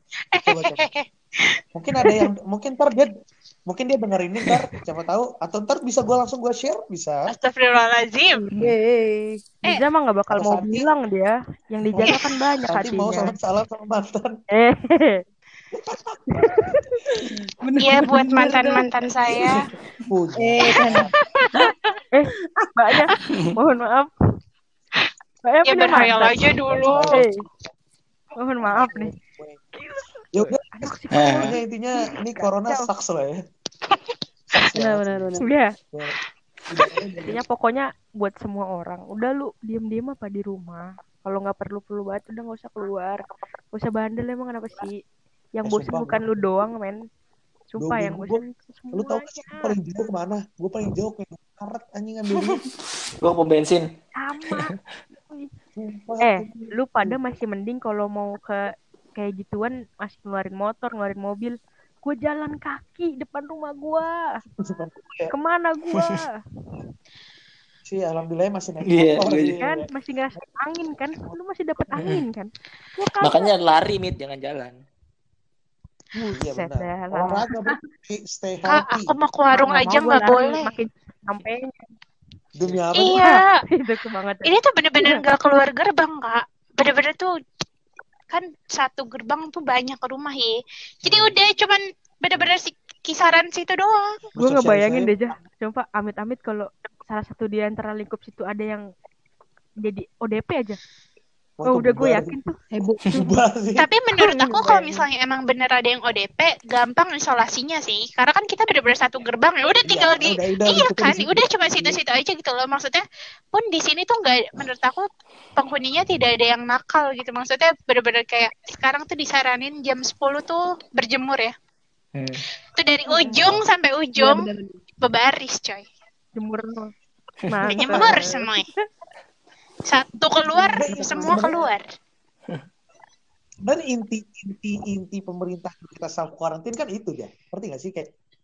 coba coba mungkin ada yang mungkin ntar dia mungkin dia denger ini ntar siapa tahu atau ntar bisa gue langsung gue share bisa Astagfirullahaladzim Yeay. Eh, Diza mah gak bakal mau Santi- bilang dia. Yang dijaga kan banyak nanti mau hatinya. salam salam sama mantan Eh, Iya buat mantan-mantan saya puji Eh, kan. mbaknya, mohon maaf. Mbaknya ya berhayal mantan. aja dulu Eh, mohon maaf nih. Ya udah Anak sih. Eh. pokoknya intinya ini corona sucks lah ya Benar, benar, benar. Udah, Ya, intinya pokoknya buat semua orang. Udah lu diem-diem apa di rumah. Kalau nggak perlu-perlu banget udah nggak usah keluar. Gak usah bandel emang kenapa sih? Yang Eh, bosen sumpah, bukan lu doang, men. Sumpah yang itu lu tau gua paling jauh ke mana gue paling jauh ke karet anjing ambil gua pom bensin. Sama. Eh, lu pada masih mending kalau mau ke kayak gituan masih ngeluarin motor, ngeluarin mobil. gue jalan kaki depan rumah gue Ya, ke mana gue sih alhamdulillah masih naik Iya, motor iya. kan masih nggak angin kan lu masih dapet angin kan Gua. Makanya lari mit jangan jalan. Iya Buset benar. Olahraga berarti stay Kak, healthy. aku mau ke warung aja nggak boleh. makin sampai Demi apa? Iya, itu ini tuh bener-bener nggak keluar gerbang kak. Bener-bener tuh kan satu gerbang tuh banyak rumah ya. Jadi udah cuman bener-bener si kisaran situ doang. gue ngebayangin deh jah coba amit-amit kalau salah satu di antara lingkup situ ada yang jadi ODP aja oh udah gue yakin tuh Heboh. Tapi menurut aku kalau Bayangin. misalnya emang bener ada yang ODP, gampang isolasinya sih. Karena kan kita bener-bener satu gerbang ya. Udah tinggal Iya, di udah, udah, Iya kan, di udah cuma situ-situ aja gitu loh. Maksudnya pun di sini tuh nggak, menurut aku penghuninya tidak ada yang nakal gitu. Maksudnya bener-bener kayak sekarang tuh disaranin jam 10 tuh berjemur ya. Hmm. Itu dari ujung sampai ujung Bener-bener. bebaris coy. jemur Berjemur semua. Satu keluar, semua keluar. Dan inti inti inti pemerintah kita self quarantine kan itu ya. Ngerti gak sih kayak